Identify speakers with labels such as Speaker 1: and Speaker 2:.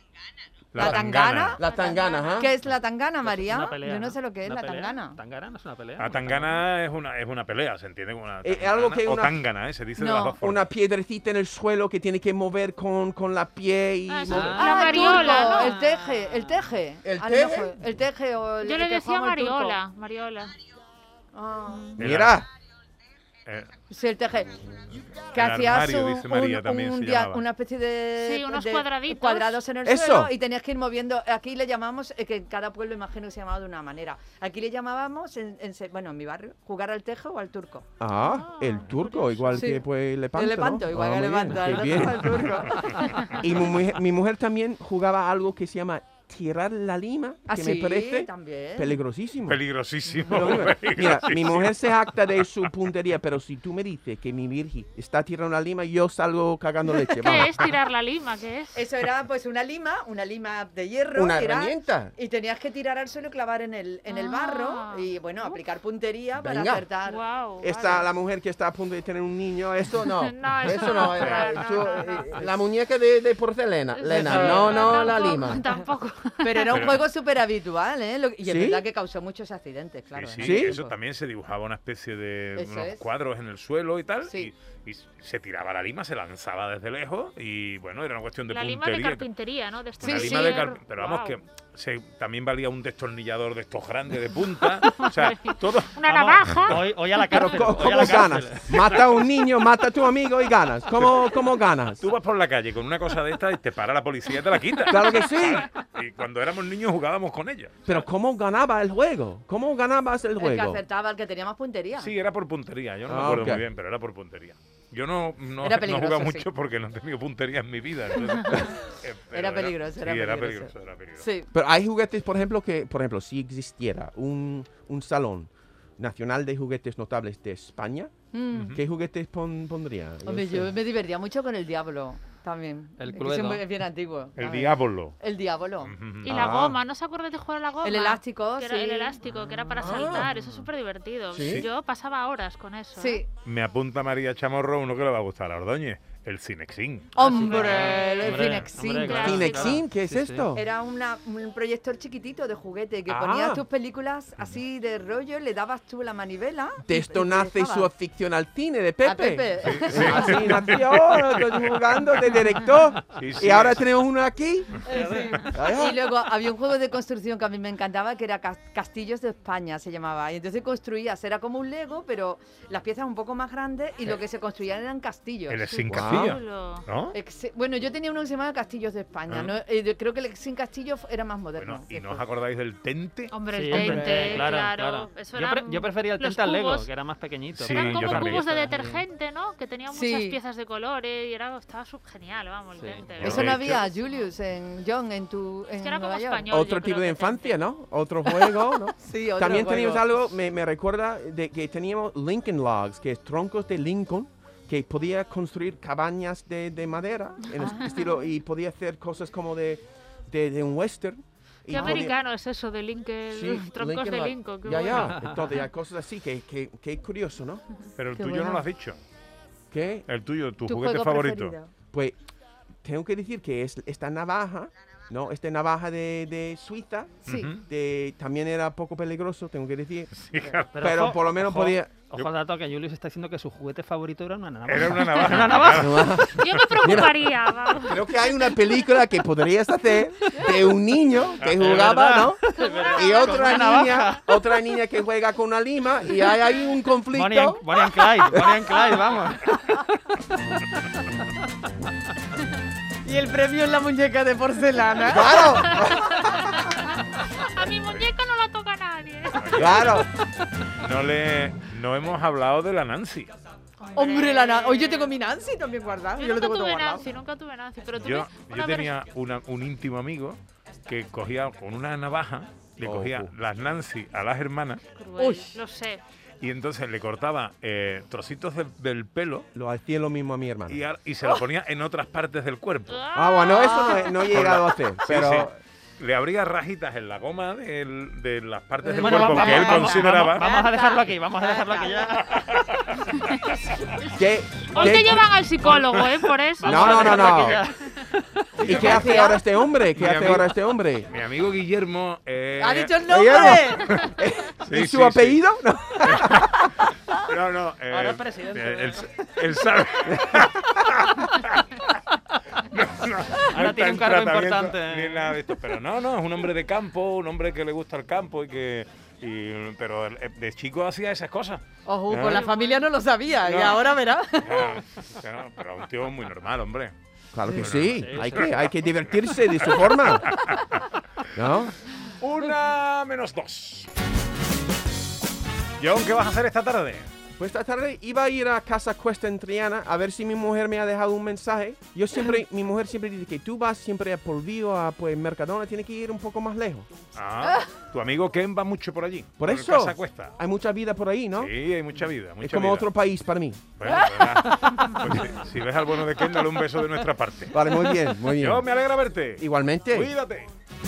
Speaker 1: la tangana.
Speaker 2: La tangana, ajá.
Speaker 1: ¿Qué es la tangana,
Speaker 3: Es
Speaker 1: María?
Speaker 3: una pelea,
Speaker 1: Yo no sé lo que es
Speaker 3: ¿Una
Speaker 1: la
Speaker 3: pelea?
Speaker 1: tangana.
Speaker 3: Tangana no es una pelea.
Speaker 4: La tangana es una, es una pelea, ¿se entiende? Como Una
Speaker 2: Eh, algo que
Speaker 4: tangana
Speaker 2: una-
Speaker 4: O tangana, ¿eh? se dice de
Speaker 1: No.
Speaker 4: las dos formas.
Speaker 2: Una piedrecita en el suelo que tiene que mover con, con la pie y...
Speaker 5: Ah, eso
Speaker 2: mover-
Speaker 5: La mariola,
Speaker 1: turco,
Speaker 5: ¿no?
Speaker 1: El teje, el teje.
Speaker 2: ¿El
Speaker 1: A lo
Speaker 2: teje?
Speaker 1: mejor, El teje o el
Speaker 5: Yo le
Speaker 1: que
Speaker 5: decía
Speaker 1: jugamos el turco.
Speaker 5: Mariola, Mariola.
Speaker 1: Ah,
Speaker 4: El
Speaker 2: Mira,
Speaker 4: ar- eh,
Speaker 1: sí, el teje. Que
Speaker 4: El
Speaker 1: hacías
Speaker 4: armario,
Speaker 1: un,
Speaker 4: dice María,
Speaker 1: un-
Speaker 4: también
Speaker 1: un
Speaker 4: se
Speaker 1: dia-
Speaker 4: llamaba.
Speaker 1: una especie de...
Speaker 5: Sí, unos
Speaker 1: de
Speaker 5: cuadraditos.
Speaker 1: Cuadrados en el
Speaker 2: Eso.
Speaker 1: suelo y tenías que ir moviendo. Aquí le llamamos, eh, que en cada pueblo imagino que se llamaba de una manera. Aquí le llamábamos, en, en se- bueno, en mi barrio, jugar al teje o al turco.
Speaker 2: Ah, el turco, igual
Speaker 1: Sí.
Speaker 2: que pues Lepanto.
Speaker 1: el
Speaker 2: ¿no?
Speaker 1: lepanto, igual
Speaker 2: Ah,
Speaker 1: que
Speaker 2: muy bien,
Speaker 1: levanta.
Speaker 2: qué
Speaker 1: el
Speaker 2: bien.
Speaker 1: teje al turco.
Speaker 2: Y mi mujer, mi mujer también jugaba algo que se llama tirar la lima, que
Speaker 1: Así
Speaker 2: me parece
Speaker 1: Ah, también.
Speaker 2: peligrosísimo.
Speaker 4: peligrosísimo.
Speaker 2: Pero mira, Mira,
Speaker 4: peligrosísimo.
Speaker 2: mi mujer se acta de su puntería, pero si tú me dices que mi virgen está tirando la lima, yo salgo cagando leche.
Speaker 5: ¿Qué
Speaker 2: Vamos.
Speaker 5: es tirar la lima? ¿Qué es?
Speaker 1: Eso era pues una lima, una lima de hierro.
Speaker 2: Una
Speaker 1: era-
Speaker 2: herramienta.
Speaker 1: Y tenías que tirar al suelo y clavar en el, en el
Speaker 5: Ah.
Speaker 1: barro y bueno, aplicar puntería para
Speaker 2: Venga.
Speaker 1: acertar.
Speaker 5: Wow.
Speaker 2: Está la mujer que está a punto de tener un niño, eso no.
Speaker 5: No, eso no,
Speaker 2: eh,
Speaker 5: no,
Speaker 2: tú,
Speaker 5: no, no,
Speaker 2: eh, La muñeca de, de porcelana, Lena, no, no, la lima.
Speaker 5: Tampoco.
Speaker 1: Pero era un
Speaker 4: Pero-
Speaker 1: juego súper habitual, ¿eh? Lo- y es
Speaker 2: ¿Sí?
Speaker 1: verdad que causó muchos accidentes, claro. Pues,
Speaker 4: Sí,
Speaker 1: en
Speaker 4: sí,
Speaker 1: aquel
Speaker 4: eso
Speaker 1: tiempo.
Speaker 4: también se dibujaba una especie de
Speaker 1: Eso
Speaker 4: unos
Speaker 1: es.
Speaker 4: cuadros en el suelo y tal.
Speaker 1: Sí.
Speaker 4: Y, y se tiraba la lima, se lanzaba desde lejos y bueno, era una cuestión de
Speaker 5: La lima de
Speaker 4: puntería.
Speaker 5: carpintería, ¿no? De
Speaker 4: Una
Speaker 5: estos
Speaker 4: lima
Speaker 5: de
Speaker 4: de
Speaker 5: hierro.
Speaker 4: car- Pero vamos,
Speaker 5: Guau.
Speaker 4: que se, también valía un destornillador de estos grandes de punta. o sea, todo.
Speaker 5: Una
Speaker 3: Vamos,
Speaker 5: navaja.
Speaker 3: Hoy, hoy a la
Speaker 2: Pero
Speaker 3: cárcel.
Speaker 2: ¿cómo,
Speaker 3: hoy a
Speaker 2: cómo
Speaker 3: la cárcel.
Speaker 2: ganas? Mata a un niño, mata a tu amigo y ganas. ¿Cómo, cómo ganas?
Speaker 4: Tú vas por la calle con una cosa de estas y te para la policía y te la quita.
Speaker 2: Claro que sí.
Speaker 4: Y cuando éramos niños jugábamos con ella.
Speaker 2: Pero ¿cómo ganaba el juego? ¿Cómo ganabas el
Speaker 1: El que
Speaker 2: juego?
Speaker 1: acertaba, el que tenía más puntería.
Speaker 4: Sí, era por puntería. Yo no me
Speaker 2: Ah,
Speaker 4: acuerdo
Speaker 2: ok.
Speaker 4: muy bien, pero era por puntería. Yo no, no,
Speaker 1: Era
Speaker 4: no
Speaker 1: peligroso,
Speaker 4: jugaba
Speaker 1: sí.
Speaker 4: mucho porque no he tenido puntería en mi vida. entonces, eh, pero
Speaker 1: Era peligroso,
Speaker 4: sí,
Speaker 1: era
Speaker 4: era
Speaker 1: peligroso.
Speaker 4: peligroso, era peligroso.
Speaker 1: Sí.
Speaker 2: Pero hay juguetes, por ejemplo, que, por ejemplo, si existiera un, un salón nacional de juguetes notables de España,
Speaker 1: Mm.
Speaker 2: ¿qué juguetes pon- pondría? Yo
Speaker 1: Hombre,
Speaker 2: sé.
Speaker 1: yo me divertía mucho con el diablo también.
Speaker 3: El
Speaker 1: Que
Speaker 3: Cluedo.
Speaker 1: siempre Es bien antiguo.
Speaker 4: El
Speaker 1: también.
Speaker 4: diablo.
Speaker 1: El diablo.
Speaker 4: Ujú.
Speaker 5: Y la
Speaker 2: Ah.
Speaker 5: goma, ¿no os acordáis de jugar a la goma?
Speaker 1: El elástico,
Speaker 5: Que era
Speaker 1: sí.
Speaker 5: El elástico, que era para saltar, eso es súper divertido.
Speaker 2: Sí.
Speaker 5: Yo pasaba horas con eso.
Speaker 1: Sí.
Speaker 5: ¿eh?
Speaker 4: Me apunta María Chamorro uno que le va a gustar a Ordóñez, el Cinexin.
Speaker 1: Hombre, el
Speaker 3: Hombre,
Speaker 1: Cinexin,
Speaker 3: hombre,
Speaker 5: claro.
Speaker 2: Cinexin, ¿qué es
Speaker 3: Sí, sí.
Speaker 2: esto?
Speaker 1: Era una- un proyector chiquitito de juguete que
Speaker 2: Ah.
Speaker 1: ponías tus películas así de rollo, le dabas tú la manivela.
Speaker 2: De
Speaker 1: y- y
Speaker 2: esto
Speaker 1: te
Speaker 2: nace
Speaker 1: dejaba.
Speaker 2: su afición al cine de
Speaker 1: eh, A
Speaker 2: Pepe. Eh,
Speaker 1: Pepe.
Speaker 2: Así nació, estoy jugando de director.
Speaker 4: Sí,
Speaker 2: Y
Speaker 4: sí.
Speaker 2: ahora tenemos uno aquí.
Speaker 1: Y luego había un juego de construcción que a mí me encantaba, que era cas- Castillos de España, se llamaba. Y entonces construías, era como un Lego, pero las piezas un poco más grandes y lo que se construían eran castillos.
Speaker 4: El Sin
Speaker 2: Guau.
Speaker 4: Castilla.
Speaker 5: Chulo.
Speaker 4: ¿No?
Speaker 1: Ex- Bueno, yo tenía uno que se llamaba Castillos de España.
Speaker 4: Ah.
Speaker 1: ¿no? Eh, yo creo que el sin Castillo fu- era más moderno.
Speaker 4: Bueno, ¿y no
Speaker 1: después.
Speaker 4: os acordáis del Tente?
Speaker 5: Hombre,
Speaker 3: Sí,
Speaker 5: el
Speaker 3: hombre,
Speaker 5: tente, claro. Eso
Speaker 3: Yo, pre-
Speaker 5: eran
Speaker 3: yo prefería el
Speaker 5: los
Speaker 3: Tenta al Lego,
Speaker 5: cubos.
Speaker 3: que era más pequeñito.
Speaker 4: Sí,
Speaker 5: eran
Speaker 4: yo
Speaker 5: como
Speaker 4: también.
Speaker 5: cubos de detergente, ¿no? Que tenían muchas
Speaker 1: Sí.
Speaker 5: piezas de colores y era, estaba subgenial, vamos, el
Speaker 3: Sí.
Speaker 5: tente.
Speaker 1: Eso no
Speaker 4: De
Speaker 1: había,
Speaker 4: hecho-
Speaker 1: Julius, en John, en tu. En
Speaker 5: que era como
Speaker 1: Nueva York.
Speaker 5: español. yo
Speaker 2: Otro
Speaker 5: creo
Speaker 2: tipo de
Speaker 5: que
Speaker 2: infancia, ¿no? Otro juego, ¿no?
Speaker 1: Sí, otro
Speaker 2: También
Speaker 1: juego.
Speaker 2: teníamos algo, me, me recuerda de que teníamos Lincoln Logs, que es troncos de Lincoln, que podía construir cabañas de, de madera en
Speaker 5: Ah.
Speaker 2: es- estilo y podía hacer cosas como de, de, de un western. y
Speaker 5: Qué
Speaker 2: podía-
Speaker 5: americano es eso de Lincoln,
Speaker 2: Sí,
Speaker 5: troncos de
Speaker 2: Log.
Speaker 5: Lincoln. qué
Speaker 2: Ya,
Speaker 5: bueno.
Speaker 2: ya. Entonces, hay cosas así que, que, que es curioso, ¿no?
Speaker 4: Pero el
Speaker 1: Qué
Speaker 4: tuyo no
Speaker 1: bueno.
Speaker 4: lo has dicho.
Speaker 2: Que,
Speaker 4: El tuyo, tu,
Speaker 1: Tu
Speaker 4: juguete
Speaker 1: juego
Speaker 4: favorito.
Speaker 1: preferido.
Speaker 2: pues, tengo que decir que es esta navaja ¿no? Este navaja de, de Suiza
Speaker 1: Sí.
Speaker 4: Ujú.
Speaker 2: de- también era poco peligroso, tengo que decir.
Speaker 4: Sí, claro.
Speaker 2: Pero por lo menos podía-
Speaker 3: Ojo al dato que Julius está diciendo que su juguete favorito era una navaja.
Speaker 4: Era una navaja.
Speaker 5: Yo me preocuparía, vamos.
Speaker 2: Creo que hay una película que podrías hacer de un niño que
Speaker 3: Ah, Es
Speaker 2: jugaba,
Speaker 3: verdad.
Speaker 2: ¿no? Y
Speaker 3: Con una
Speaker 2: otra niña,
Speaker 3: navaja.
Speaker 2: otra niña que juega con una lima y hay ahí un
Speaker 3: Bonnie and,
Speaker 2: conflicto.
Speaker 3: Bonnie and Clyde, Bonnie and Clyde, vamos.
Speaker 1: Y el premio es la muñeca de porcelana.
Speaker 2: Claro,
Speaker 5: A mi muñeca no la toca nadie.
Speaker 2: claro.
Speaker 4: No, le, no hemos hablado de la Nancy.
Speaker 1: Hombre, la Nancy. Hoy yo tengo mi Nancy también guardada.
Speaker 5: Yo,
Speaker 1: Yo, lo
Speaker 5: nunca
Speaker 1: tengo todo
Speaker 5: tuve
Speaker 1: guardado.
Speaker 5: Nancy, nunca tuve Nancy. Pero tuve
Speaker 4: Yo,
Speaker 5: una
Speaker 4: yo tenía
Speaker 5: versión-
Speaker 4: una- un íntimo amigo que cogía con una navaja, le cogía
Speaker 2: Ojo.
Speaker 4: las Nancy a las hermanas
Speaker 5: Cruel,
Speaker 1: Uy.
Speaker 5: Lo sé.
Speaker 4: y entonces le cortaba eh, trocitos de- del pelo
Speaker 2: Lo hacía lo mismo a mi hermano.
Speaker 4: y, a- y se lo ponía en otras partes del cuerpo.
Speaker 2: Ah, bueno, eso no he, no he llegado a hacer,
Speaker 4: Sí,
Speaker 2: pero...
Speaker 4: sí. Le abría rajitas en la goma del- de las partes del
Speaker 3: Bueno,
Speaker 4: cuerpo
Speaker 3: vamos,
Speaker 4: que él
Speaker 3: vamos, vamos,
Speaker 4: consideraba.
Speaker 3: Vamos, vamos a dejarlo aquí, vamos a dejarlo aquí ya.
Speaker 2: ¿Qué,
Speaker 5: Hoy
Speaker 2: qué-
Speaker 5: te llevan al psicólogo, ¿eh? Por eso.
Speaker 2: No, no, no, no. ¿Y qué hace ahora este hombre?
Speaker 4: Mi
Speaker 2: ¿Qué hace
Speaker 4: amigo-
Speaker 2: ahora este hombre?
Speaker 4: Mi amigo Guillermo. eh,
Speaker 1: ¡Ha dicho el
Speaker 2: Oye,
Speaker 1: nombre!
Speaker 4: sí,
Speaker 2: ¿Y
Speaker 4: sí,
Speaker 2: su
Speaker 4: sí.
Speaker 2: apellido? No.
Speaker 4: No, no. eh,
Speaker 3: Ahora es presidente,
Speaker 4: eh, Él,
Speaker 3: ¿verdad?
Speaker 4: él sabe. No, no,
Speaker 3: Ahora
Speaker 4: no
Speaker 3: tiene un
Speaker 4: está en
Speaker 3: cargo
Speaker 4: tratamiento
Speaker 3: importante.
Speaker 4: ni en nada de esto. Pero no, no, es un hombre de campo, un hombre que le gusta el campo y que. y- pero el- de chico hacía esas cosas.
Speaker 1: Ojo,
Speaker 4: ¿Eh?
Speaker 1: con la familia no lo sabía. Y
Speaker 4: No.
Speaker 1: ahora verá.
Speaker 4: Ah, Pero, pero un tío muy normal, hombre.
Speaker 2: Claro que
Speaker 4: Sí,
Speaker 2: sí,
Speaker 3: sí,
Speaker 2: hay
Speaker 3: sí.
Speaker 2: que, hay que divertirse de su forma. ¿No?
Speaker 4: Una menos dos. John, ¿qué vas a hacer esta tarde?
Speaker 2: Pues esta tarde iba a ir a casa Cuesta en Triana a ver si mi mujer me ha dejado un mensaje. Yo siempre, mi mujer siempre dice que tú vas siempre a por Vigo, a pues Mercadona, tiene que ir un poco más lejos.
Speaker 4: Ah, tu amigo Ken va mucho por allí.
Speaker 2: Por eso.
Speaker 4: Casa Cuesta.
Speaker 2: Hay mucha vida por ahí, ¿no?
Speaker 4: Sí, hay mucha vida. Mucha
Speaker 2: es como
Speaker 4: vida.
Speaker 2: otro país para mí.
Speaker 4: Bueno, ¿verdad? Pues si, si ves al bueno de Ken, dale un beso de nuestra parte.
Speaker 2: Vale, muy bien, muy bien.
Speaker 4: Yo me alegra verte.
Speaker 2: Igualmente.
Speaker 4: Cuídate.